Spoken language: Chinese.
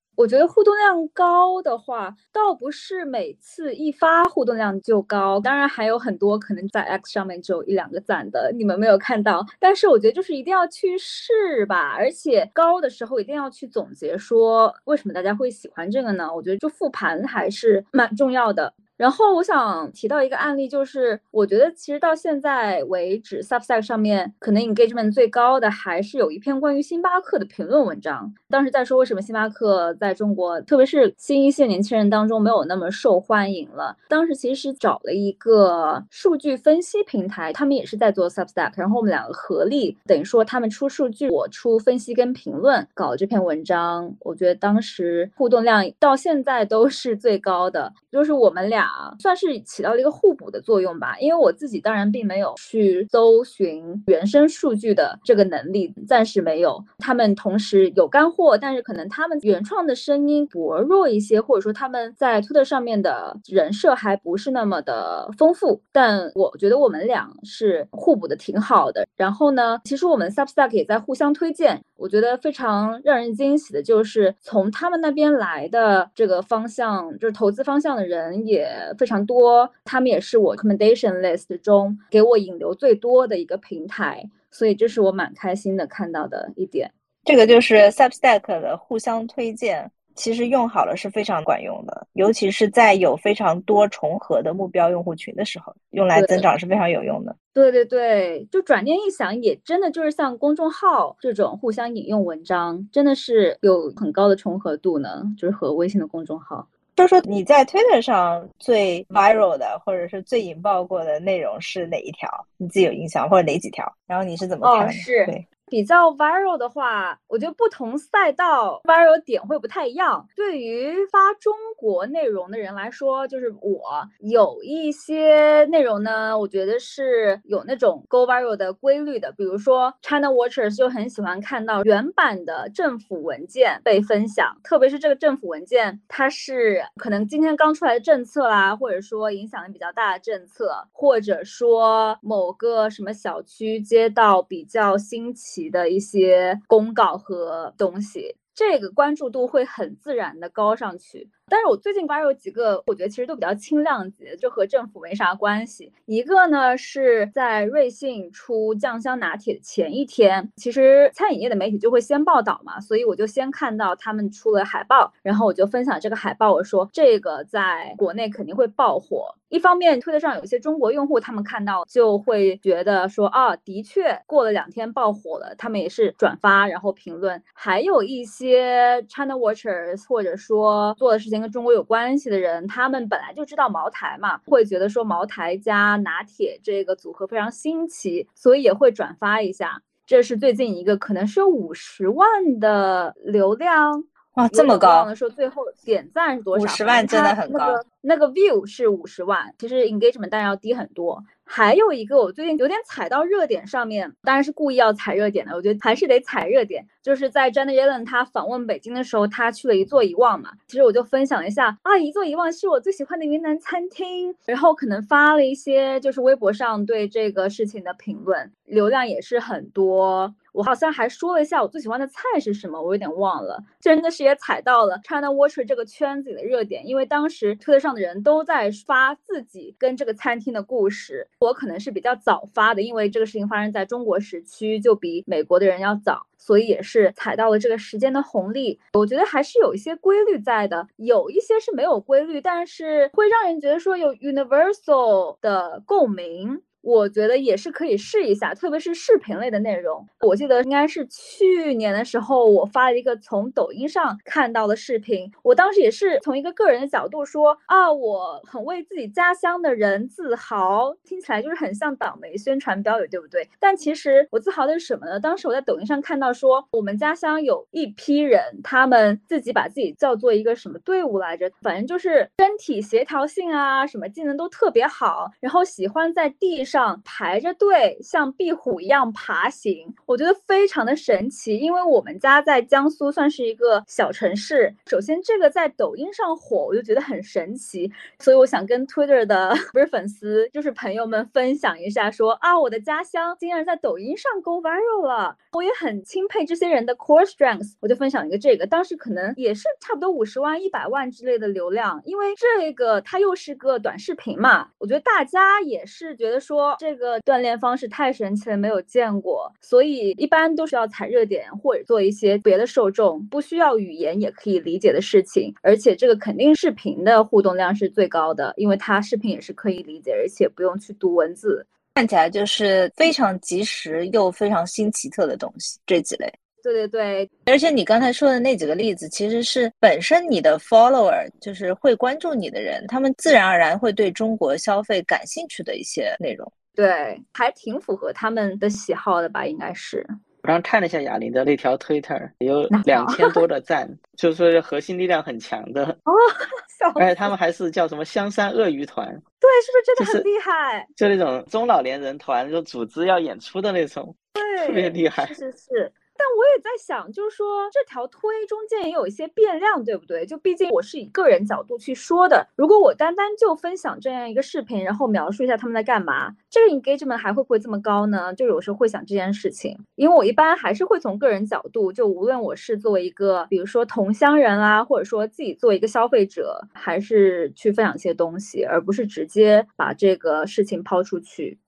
我觉得互动量高的话，倒不是每次一发互动量就高，当然还有很多可能在 X 上面只有一两个赞的，你们没有看到。但是我觉得就是一定要去试吧，而且高的时候一定要去总结说为什么大家会喜欢这个呢？我觉得就复盘还是蛮重要的。然后我想提到一个案例，就是我觉得其实到现在为止，Substack 上面可能 engagement 最高的还是有一篇关于星巴克的评论文章。当时在说为什么星巴克在中国，特别是新一线年轻人当中没有那么受欢迎了。当时其实是找了一个数据分析平台，他们也是在做 Substack，然后我们两个合力，等于说他们出数据，我出分析跟评论，搞这篇文章。我觉得当时互动量到现在都是最高的，就是我们俩。算是起到了一个互补的作用吧，因为我自己当然并没有去搜寻原生数据的这个能力，暂时没有。他们同时有干货，但是可能他们原创的声音薄弱一些，或者说他们在推特上面的人设还不是那么的丰富。但我觉得我们俩是互补的挺好的。然后呢，其实我们 Substack 也在互相推荐。我觉得非常让人惊喜的就是从他们那边来的这个方向，就是投资方向的人也非常多，他们也是我 recommendation list 中给我引流最多的一个平台，所以这是我蛮开心的看到的一点。这个就是 Substack 的互相推荐。其实用好了是非常管用的，尤其是在有非常多重合的目标用户群的时候，用来增长是非常有用的。对对对，就转念一想，也真的就是像公众号这种互相引用文章，真的是有很高的重合度呢，就是和微信的公众号。说说你在 Twitter 上最 viral 的或者是最引爆过的内容是哪一条？你自己有印象或者哪几条？然后你是怎么看？哦，是。比较 viral 的话，我觉得不同赛道 viral 点会不太一样。对于发中国内容的人来说，就是我有一些内容呢，我觉得是有那种 go viral 的规律的。比如说 China Watchers 就很喜欢看到原版的政府文件被分享，特别是这个政府文件，它是可能今天刚出来的政策啦，或者说影响力比较大的政策，或者说某个什么小区街道比较新奇。的一些公告和东西，这个关注度会很自然的高上去。但是我最近发有几个，我觉得其实都比较轻量级，就和政府没啥关系。一个呢是在瑞幸出酱香拿铁的前一天，其实餐饮业的媒体就会先报道嘛，所以我就先看到他们出了海报，然后我就分享这个海报，我说这个在国内肯定会爆火。一方面推特上有一些中国用户，他们看到就会觉得说啊，的确过了两天爆火了，他们也是转发然后评论。还有一些 China Watchers 或者说做的事情。跟中国有关系的人，他们本来就知道茅台嘛，会觉得说茅台加拿铁这个组合非常新奇，所以也会转发一下。这是最近一个，可能是有五十万的流量哇，这么高！说最后点赞是多少？五十万真的很高。那个 view 是五十万，其实 engagement 当然要低很多。还有一个，我最近有点踩到热点上面，当然是故意要踩热点的。我觉得还是得踩热点，就是在 Janet Yellen 他访问北京的时候，他去了一座遗忘嘛。其实我就分享一下啊，一座遗忘是我最喜欢的云南餐厅，然后可能发了一些就是微博上对这个事情的评论，流量也是很多。我好像还说了一下我最喜欢的菜是什么，我有点忘了。真的是也踩到了 China Watcher 这个圈子里的热点，因为当时推特上的人都在发自己跟这个餐厅的故事。我可能是比较早发的，因为这个事情发生在中国时区，就比美国的人要早，所以也是踩到了这个时间的红利。我觉得还是有一些规律在的，有一些是没有规律，但是会让人觉得说有 universal 的共鸣。我觉得也是可以试一下，特别是视频类的内容。我记得应该是去年的时候，我发了一个从抖音上看到的视频。我当时也是从一个个人的角度说啊，我很为自己家乡的人自豪，听起来就是很像党媒宣传标语，对不对？但其实我自豪的是什么呢？当时我在抖音上看到说，我们家乡有一批人，他们自己把自己叫做一个什么队伍来着？反正就是身体协调性啊，什么技能都特别好，然后喜欢在地。上排着队，像壁虎一样爬行，我觉得非常的神奇。因为我们家在江苏，算是一个小城市。首先，这个在抖音上火，我就觉得很神奇。所以，我想跟 Twitter 的不是粉丝，就是朋友们分享一下，说啊，我的家乡竟然在抖音上 go viral 了。我也很钦佩这些人的 core strengths。我就分享一个这个，当时可能也是差不多五十万、一百万之类的流量。因为这个它又是个短视频嘛，我觉得大家也是觉得说。说这个锻炼方式太神奇了，没有见过，所以一般都是要踩热点或者做一些别的受众不需要语言也可以理解的事情，而且这个肯定视频的互动量是最高的，因为它视频也是可以理解，而且不用去读文字，看起来就是非常及时又非常新奇特的东西。这几类。对对对，而且你刚才说的那几个例子，其实是本身你的 follower 就是会关注你的人，他们自然而然会对中国消费感兴趣的一些内容。对，还挺符合他们的喜好的吧？应该是。我刚看了一下哑铃的那条 Twitter，有两千多的赞，就是说核心力量很强的哦。而且他们还是叫什么香山鳄鱼团？对，是不是真的很厉害？就那种中老年人团，就组织要演出的那种，对，特别厉害。是是是。但我也在想，就是说这条推中间也有一些变量，对不对？就毕竟我是以个人角度去说的，如果我单单就分享这样一个视频，然后描述一下他们在干嘛，这个 engagement 还会不会这么高呢？就有时候会想这件事情，因为我一般还是会从个人角度，就无论我是作为一个，比如说同乡人啊，或者说自己作为一个消费者，还是去分享一些东西，而不是直接把这个事情抛出去。